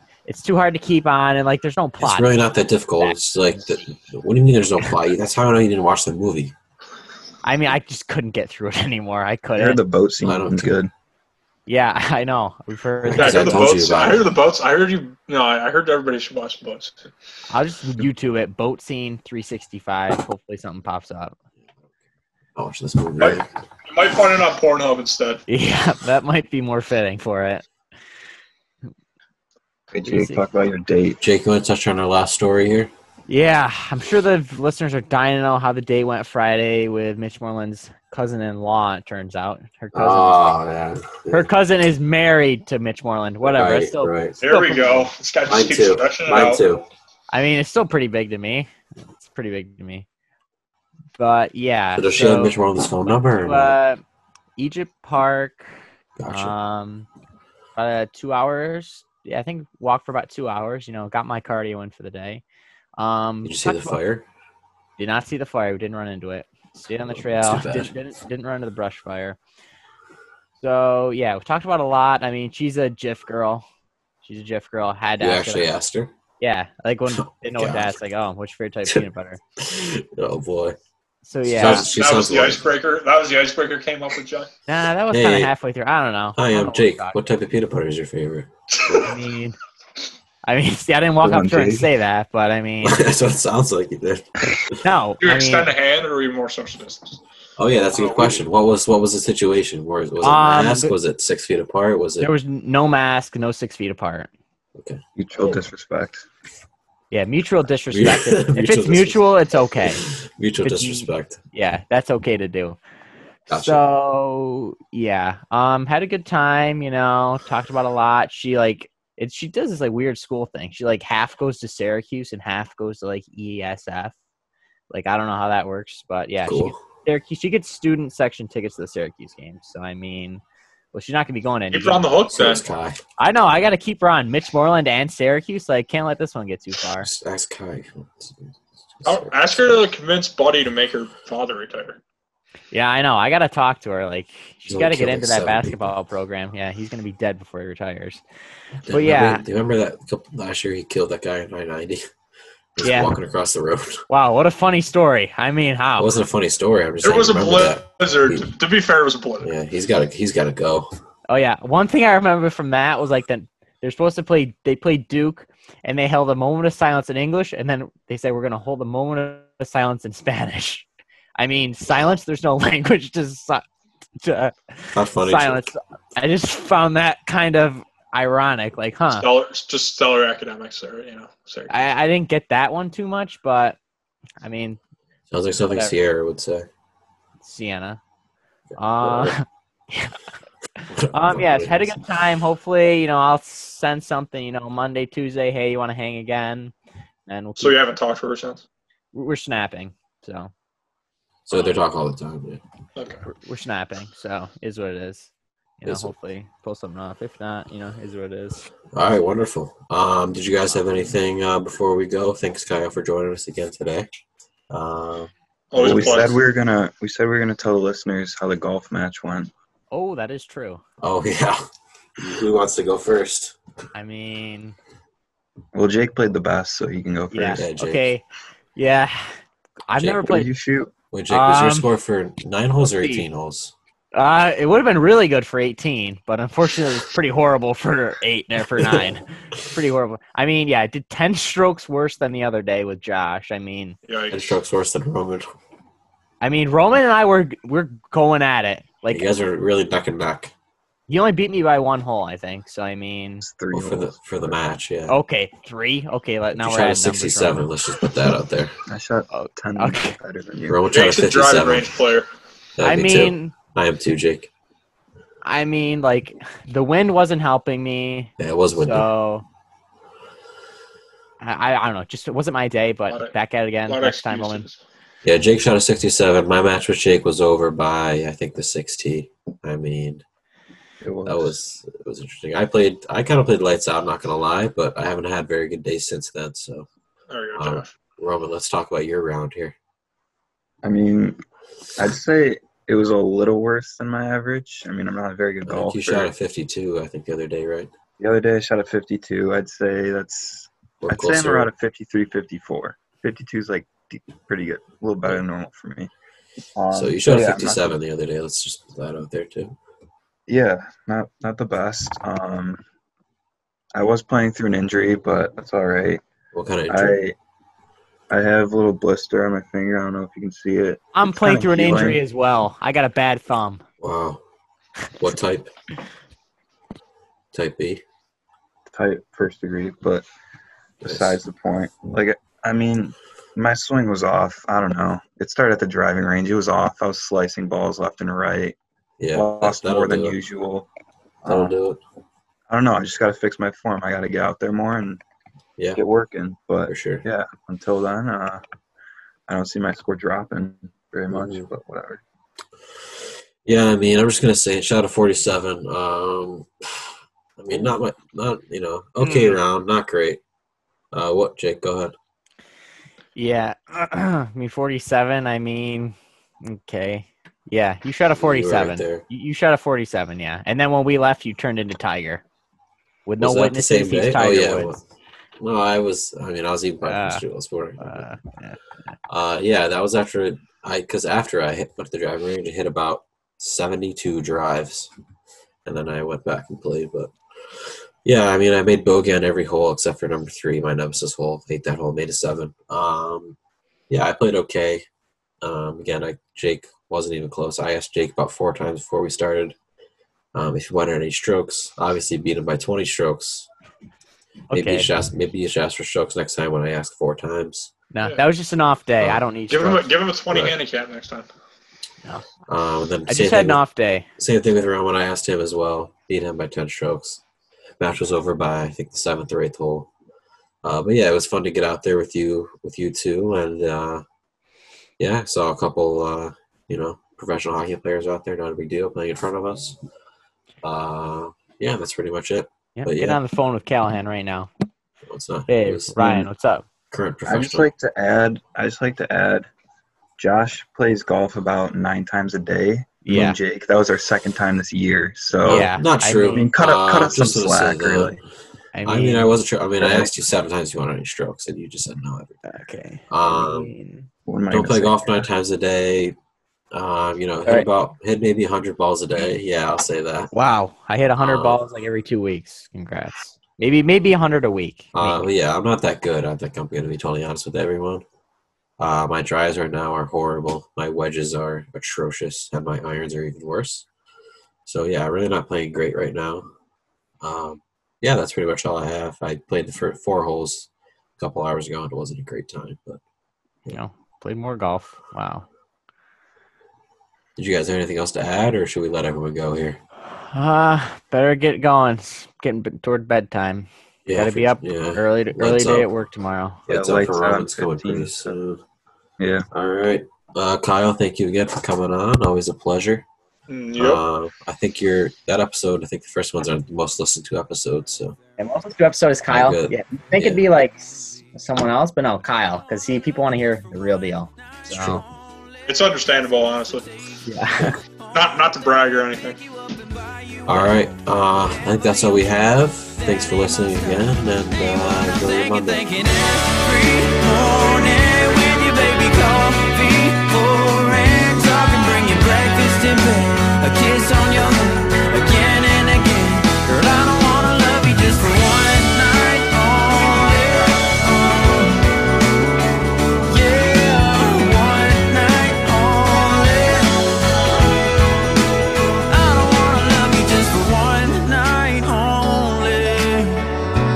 It's too hard to keep on, and like, there's no plot. It's really not that difficult. It's like, the, what do you mean there's no plot? That's how I know you didn't watch the movie. I mean, I just couldn't get through it anymore. I I heard couldn't. the boat scene I don't was good. Yeah, I know. We've heard. Yeah, I Because I heard the told you boats. about I it. heard the boats. I heard you. No, I I heard everybody should watch the boats. I'll just YouTube it. Boat scene 365. Hopefully, something pops up. I watched this movie. Right. You might find it on Pornhub instead. Yeah, that might be more fitting for it. Hey, Jake, talk about your date. Jake, you want to touch on our last story here? Yeah, I'm sure the v- listeners are dying to know how the day went Friday with Mitch Moreland's cousin-in-law. It turns out her cousin, Oh, man. her cousin is married to Mitch Moreland. Whatever. Right, it's still, right. There we go. This guy Mine just keeps too. stretching it Mine out. too. I mean, it's still pretty big to me. It's pretty big to me. But yeah, So does she have so, Mitch Moreland's phone number? Or not? uh, Egypt Park. Gotcha. Um, uh, two hours. Yeah, I think walked for about two hours. You know, got my cardio in for the day. Um, Did you see talked the about- fire? Did not see the fire. We didn't run into it. Stayed on the Oh, trail. too bad. Didn't, didn't didn't run into the brush fire. So yeah, we talked about a lot. I mean, she's a GIF girl. She's a GIF girl. Had to You ask her- actually asked her? Yeah, like when didn't know what to God. ask. Like, oh, what's your favorite type of peanut butter? oh, boy. So She yeah, sounds- she that was sounds the like, icebreaker. That was the icebreaker came up with John. nah, that was Hey. kind of halfway through. I don't know. Hi, I don't know I'm what Jake. we talked What type of peanut butter is your favorite? about. I mean, I mean, see, I didn't walk Come up on, to her and Jake. say that, but I mean, that's what it sounds like you did. no, Do you I mean, extend a hand or are you more social distance? Oh yeah, that's a good question. What was what was the situation? Was, was it Um, mask? the- was it six feet apart? Was it there was no mask, no six feet apart. Mutual disrespect. Yeah, mutual disrespect. if Mutual it's mutual, it's okay. mutual Could you- disrespect? yeah, that's okay to do. Gotcha. So yeah, um, had a good time. You know, talked about a lot. She like it. She does this like weird school thing. She like half goes to Syracuse and half goes to like ESF. Like I don't know how that works, but yeah, she cool. gets Syracuse. She gets student section tickets to the Syracuse games. So I mean, well, she's not gonna be going to any. Keep it on the games. hook, So then. it's Kai. I know. I gotta keep her on Mitch Moreland and Syracuse. Like can't let this one get too far. Just ask Kai. Oh, ask her to convince Buddy to make her father retire. Yeah, I know. I gotta talk to her. Like she's only gotta get killed, into like, seven that people. basketball program. Yeah, he's gonna be dead before he retires. Do you but remember- yeah. do you remember that couple, last year he killed that guy in 990? He was Yeah. walking across the road. Wow, what a funny story. I mean, It how? wasn't a funny story. I'm just It saying, was a remember that. blizzard. To, to be fair, it was a blizzard. Yeah, he's got to he's got to go. Oh yeah, one thing I remember from that was like that they're supposed to play. They played Duke, and they held a moment of silence in English, and then they said we're gonna hold a moment of silence in Spanish. I mean, silence. There's no language to, si- to uh, Not funny. Jake. silence. I just found that kind of ironic. Like, huh? Stellar, just stellar academics, or you know, sorry. I, I didn't get that one too much, but I mean, Sounds like something Whatever. Sierra would say. Sienna. Uh, um, yes, had a good time. Hopefully, you know, I'll send something, you know, Monday, Tuesday. Hey, you want to hang again? And we'll keep, So you haven't talked to her since. we're snapping. So So they talk all the time. Yeah. Okay. we're snapping. So is what it is. you know, Yes. hopefully pull something off. If not, you know, is what it is. All right, wonderful. Um, did you guys have anything uh, before we go? Thanks, Kyle, for joining us again today. Uh, Well, we said we were gonna we said we were gonna tell the listeners how the golf match went. Oh, that is true. oh yeah, who wants to go first? I mean, Well, Jake played the best, so you can go yeah. first. okay. Yeah. I've Jake, never What did played. you shoot? Wait, Jake, was your Um, score for nine holes or let's see. eighteen holes? Uh, it would have been really good for 18, but unfortunately, it's pretty horrible for eight and for nine. pretty horrible. I mean, yeah, I did 10 strokes worse than the other day with Josh. I mean, Ten strokes worse than Roman. I mean, Roman and I were we're going at it. Like you guys are really neck and neck. he only beat me by one hole, I think. So I mean, Three Well, for the holes. for the match, yeah. okay, three. Okay, let Oh, now You we're shot a at sixty-seven. Let's just put that out there. I shot ten Oh, Okay. better than you. Roman shot a Jake's a driving fifty-seven. range player. I That'd be two. mean, I am too, Jake. I mean, like the wind wasn't helping me. Yeah, it was windy. So I, I don't know. Just it wasn't my day, Lot but of- back at it again lot of next time, Roman. excuses. Yeah, Jake shot a 67. My match with Jake was over by I think the 60. I mean, It was, that was it was interesting. I played I kind of played lights out, I'm not going to lie, but I haven't had very good days since then. So, There you go, Um, Josh. Roman, let's talk about your round here. I mean, I'd say it was a little worse than my average. I mean, I'm not a very good I think golfer. you shot a 52 I think the other day, right? the other day I shot a 52. I'd say that's Or I'd say I'm around a 53, 54. 52 is like d- pretty good, a little better than normal for me. Um, so you shot yeah, a I'm not- 57 the other day. Let's just put that out there too. Yeah, not not the best. Um, I was playing through an injury, but that's all right. What kind of injury? I I have a little blister on my finger. I don't know if you can see it. I'm It's playing kinda through an healing. injury as well. I got a bad thumb. wow. What type? type B. type first degree, but besides the point. Like, I mean, my swing was off. I don't know. It started at the driving range. It was off. I was slicing balls left and right. Yeah. Lost that'll more than do it. usual. That'll Um, do it. I don't know. I just got to fix my form. I got to get out there more and Yeah, get working. But for sure. yeah, until then, uh, I don't see my score dropping very much. Mhm. But whatever. Yeah, I mean, I'm just gonna say it shot a 47. Um, I mean, not my, not you know, okay Hmm. round, not great. Uh, what, Jake? Go ahead. Yeah. I mean, 47. I mean, okay. Yeah, you shot a You were right 47. there. You, you shot a 47, yeah. And then when we left, you turned into Tiger. With no Was that the same witnesses, he's day? Oh, Tiger yeah, it Woods. No, I was. I mean, I was eating breakfast Ah. too. I was bored. Uh, Uh, yeah, that was after I, because after I hit went to the driving range, I hit about 72 drives, and then I went back and played. But yeah, I mean, I made bogey on every hole except for number three, my nemesis hole. Hate that hole. Made a seven. Um, yeah, I played okay. Um, again, I Jake wasn't even close. I asked Jake about four times before we started um, if he wanted any strokes. Obviously, beat him by 20 strokes. Maybe you okay. should ask. Maybe you should ask for strokes next time when I ask four times. No, that was just an off day. Oh. I don't need Give him a strokes. give him a twenty Right. handicap next time. Um, then I same just had thing an with- off day. Same thing with Roman. I asked him as well. Beat him by ten strokes. Match was over by I think the seventh or eighth hole. Uh, but yeah, it was fun to get out there with you with you two, and uh, yeah, saw a couple uh, you know professional hockey players out there. Not a big deal playing in front of us. Uh, yeah, that's pretty much it. Yeah, But get yeah. on the phone with Callahan right now. Well, It's not. it Hey, was Ryan, what's up? current I professional. just like to add. I just like to add. Josh plays golf about nine times a day. Me Yeah. and Jake. That was our second time this year. So Uh, Yeah, not I true. I mean, cut, up, cut Uh, us some just to say slack, that- really. I mean, I mean, I wasn't sure. I mean, I Right. asked you seven times if you wanted any strokes, and you just said no every time. okay. I Um, mean, What am I don't gonna play say? golf nine times a day. Um, you know, hit right. about hit maybe hundred balls a day. Yeah, I'll say that. wow, I hit 100 Um, balls like every two weeks. Congrats. Maybe maybe 100 a week. Uh, Maybe. but yeah, I'm not that good. I think I'm going to be totally honest with everyone. Uh, my drives right now are horrible. My wedges are atrocious, and my irons are even worse. So yeah, I'm really not playing great right now. Um, yeah, that's pretty much all I have. I played the first four holes a couple hours ago, and it wasn't a great time. But you know, played more golf. Wow. did you guys have anything else to add, or should we let everyone go here? Ah, better get going. It's getting b- toward bedtime. Yeah, Gotta be up Yeah. early. Early Lights day up. at work tomorrow. Yeah, Lights up lights for out, Robin's coming pretty 15. soon. Yeah. All right. Uh, Kyle, thank you again for coming on. Always a pleasure. Yep. Uh, I think you're that episode. I think the first one's our most listened to episode. So And most of the episode is Kyle. Good. Yeah, you think it'd be like s- someone else, but no, Kyle, because see, people want to hear the real deal. So, It's understandable, honestly. Yeah. Not not to brag or anything. all right, uh, I think that's all we have. Thanks for listening again, and uh, enjoy your Monday. Thinking every moment